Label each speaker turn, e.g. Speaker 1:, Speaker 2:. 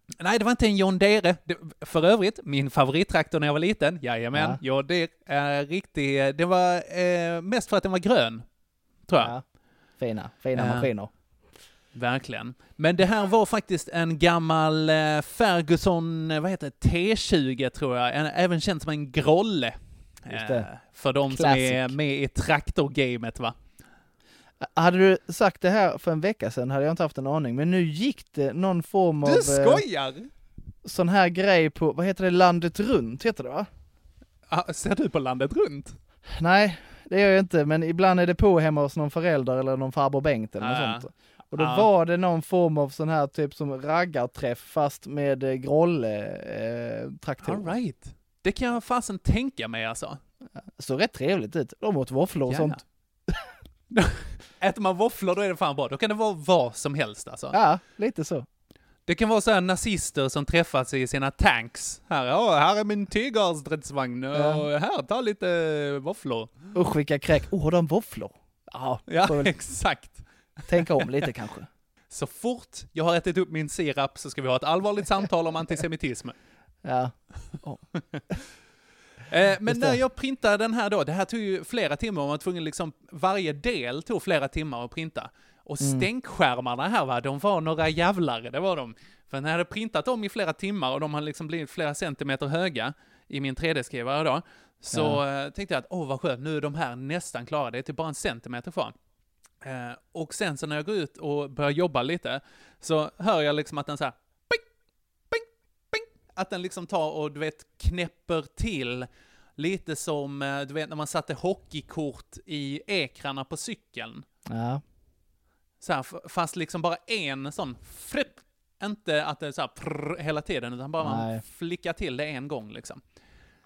Speaker 1: Nej, det var inte en John Deere. Det, för övrigt, min favorittraktor när jag var liten, jajamän,
Speaker 2: Ja.
Speaker 1: John Deere, är riktig... Det var eh, mest för att den var grön, tror jag.
Speaker 2: Ja. Fina, fina
Speaker 1: Ja.
Speaker 2: maskiner.
Speaker 1: Verkligen. Men det här var faktiskt en gammal eh, Ferguson, eh, vad heter det, T20 tror jag, en, även känd som en Grolle. Eh, för de som
Speaker 2: Classic.
Speaker 1: är med i traktorgamet va?
Speaker 2: Hade du sagt det här för en vecka sedan hade jag inte haft en aning, men nu gick det någon form av
Speaker 1: Du
Speaker 2: eh,
Speaker 1: skojar!
Speaker 2: sån här grej på, vad heter det, landet runt heter det va?
Speaker 1: Ah, ser du på landet runt?
Speaker 2: Nej, det gör jag inte, men ibland är det på hemma hos någon förälder eller någon farbror Bengt eller något
Speaker 1: Ja.
Speaker 2: sånt. Och då
Speaker 1: Ja.
Speaker 2: var det någon form av sån här typ som raggarträff fast med eh, Grolle eh,
Speaker 1: right. Det kan jag fasen tänka mig alltså.
Speaker 2: Så rätt trevligt ut. De åt våfflor och
Speaker 1: Ja,
Speaker 2: sånt.
Speaker 1: Äter man våfflor då är det fan bra. Då kan det vara vad som helst alltså.
Speaker 2: Ja, lite så.
Speaker 1: Det kan vara så här nazister som träffas i sina tanks. Här, ja, här är min tygarstridsvagn
Speaker 2: Ja.
Speaker 1: och här, ta lite våfflor.
Speaker 2: Usch vilka kräk. Oh, de våfflor. Ja,
Speaker 1: Ja, exakt.
Speaker 2: tänka om lite kanske.
Speaker 1: Så fort jag har ätit upp min sirap så ska vi ha ett allvarligt samtal om antisemitism.
Speaker 2: Ja.
Speaker 1: Eh, men när jag printade den här då, det här tog ju flera timmar, man var tvungen liksom, varje del tog flera timmar att printa. Och
Speaker 2: Mm.
Speaker 1: stänkskärmarna här va, de var några jävlar, det var de. För när jag hade printat dem i flera timmar och de hade liksom blivit flera centimeter höga i min 3D-skrivare då, så eh, tänkte jag att åh vad skönt, nu är de här nästan klara, det är typ bara en centimeter kvar. Eh, och sen så när jag går ut och börjar jobba lite, så hör jag liksom att den så här, att den liksom tar och du vet knäpper till lite som, eh, du vet när man satte hockeykort i ekrarna på cykeln.
Speaker 2: Ja.
Speaker 1: Så här, fast liksom bara en sån fripp. Inte att det är så här prrr hela tiden, utan bara man
Speaker 2: Nej.
Speaker 1: flickar till det en gång liksom.